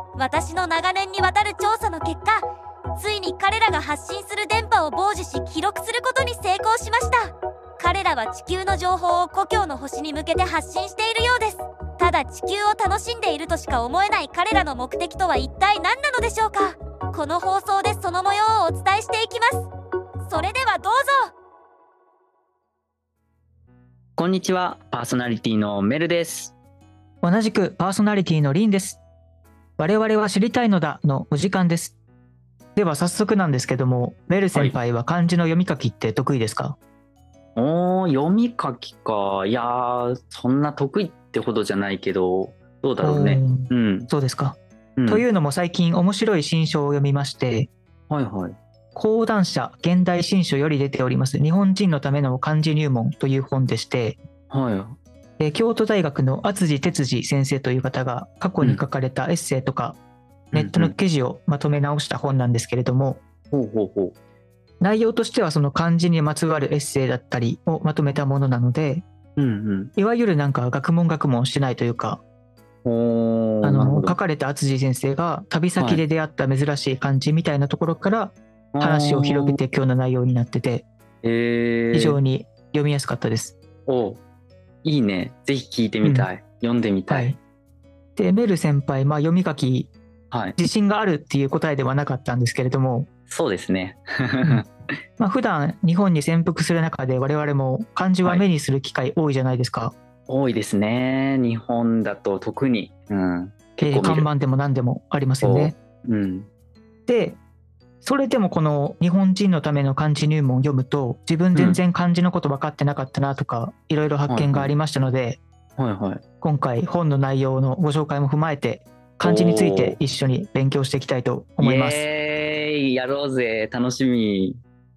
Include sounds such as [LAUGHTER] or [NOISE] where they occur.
私の長年にわたる調査の結果ついに彼らが発信する電波を傍受し記録することに成功しました彼らは地球の情報を故郷の星に向けて発信しているようですただ地球を楽しんでいるとしか思えない彼らの目的とは一体何なのでしょうかこの放送でその模様をお伝えしていきますそれではどうぞこんにちは、パーソナリティのメルです。同じくパーソナリティのリンです。我々は知りたいのだのお時間です。では早速なんですけども、メル先輩は漢字の読み書きって得意ですか、おー、読み書きか。いやー、そんな得意ってほどじゃないけど、どうだろうね。うんうん。そうですか、うんというのも最近面白い新書を読みまして、はいはい。講談社現代新書より出ております日本人のための漢字入門という本でして、はえー京都大学の厚地哲司先生という方が過去に書かれたエッセイとか、い。ネットのうん記事をまとめ直した本なんですけれども、うん。ほうほうほ内容としてはその漢字にまつわるエッセイだったりをまとめたものなのでう。うんいわゆるなんか学問学問してないというかうん。おー、あなるほのど書かれた淳先生が旅先で出会った珍しい漢字みたいなところから話を広げ。て今日の内容になっててあーへー。非常に読みやすかったです。おいいね。ぜひ聞いてみたい。読んでみた。はいい、でメル先輩、まあ、読み書きはい。自信があるっていう答えではなかったんですけれど [LAUGHS] も、そうですね。んまあ普段日本に潜伏する中で我々も漢字は目にする機会多いじゃないですか、多いですね。日本だと特に。うん。えー結構見看る板でも何でもありますよね。うん。でそれでもこの日本人のための漢字入門を読むと自分全然漢字のこと分かってなかったなとかいろいろ発見がありましたので、はいはい。今回本の内容のご紹介も踏まえて漢字について一緒に勉強していきたいと思いまイす。エーイやろうぜ楽しみ